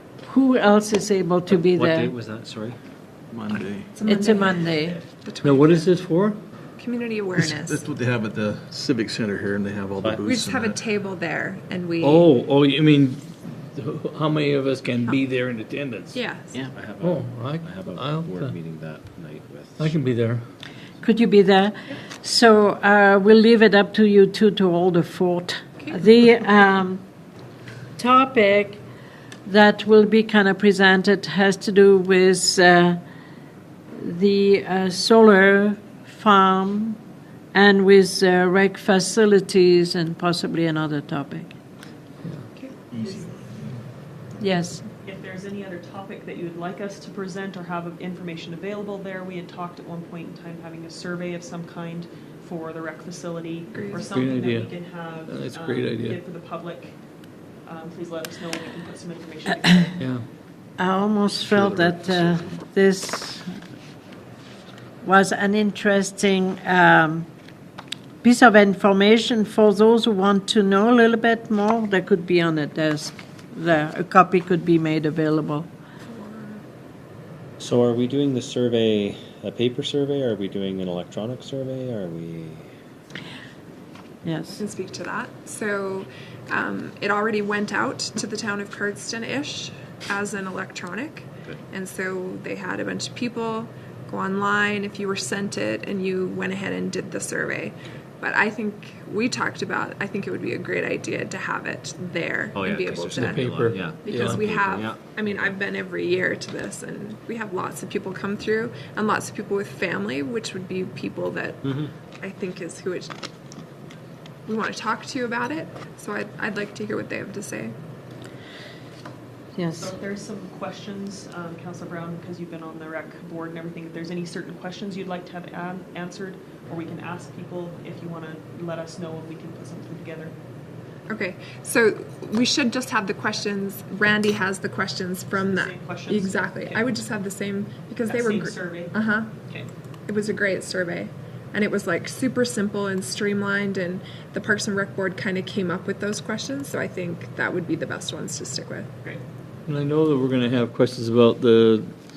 Who else is able to be What there? date was that, sorry? Monday. It's a Monday. Now, what is this for? Community That's awareness. what they have at the Civic Center here, and they have all the We booths. just have a table there and we. Oh, oh, you mean, how many of us can be there in attendance? Yeah. I have Oh, a, I, I have a I'll, uh, board meeting that night with. I can be there. Could you be there? So uh, we'll leave it up to you two to hold the fort. The um, topic that will be kind of presented has to do with uh, the uh, solar farm and with uh, rec facilities and possibly another topic. Yes. If there's any other topic that you would like us to present or have information available there, we had talked at one point in time having a survey of some kind for the rec facility or something that idea. we can have. That's a um, great idea. Give for the public. Um, Please let us know, we can put some information together. Yeah. I almost felt that uh, this was an interesting um, piece of information for those who want to know a little bit more. That could be on the desk. There, a copy could be made available. So are we doing the survey, a paper survey? Are we doing an electronic survey? Are we? Yes. Can speak to that. So um, it already went out to the town of Cardston-ish as an electronic. And so they had a bunch of people go online if you were sent it and you went ahead and did the survey. But I think we talked about, I think it would be a great idea to have it there Oh, and be able to. paper. Yeah. because we paper, have yeah. i mean i've been every year to this and we have lots of people come through and lots of people with family which would be people that i think is who it, we want to talk to about it so I'd, I'd like to hear what they have to say Yes. So if there's some questions, um, Councilor Brown, because you've been on the rec board and everything, if there's any certain questions you'd like to have an- answered, or we can ask people if you want to let us know and we can put something together. okay so we should just have the questions randy has the questions from that Same questions? exactly Okay. i would just have the same because That they were same gr- survey? uh-huh Okay. it was a great survey and it was like super simple and streamlined and the parks and rec board kind of came up with those questions so i think that would be the best ones to stick with Great. And I know that we're going to have questions about the,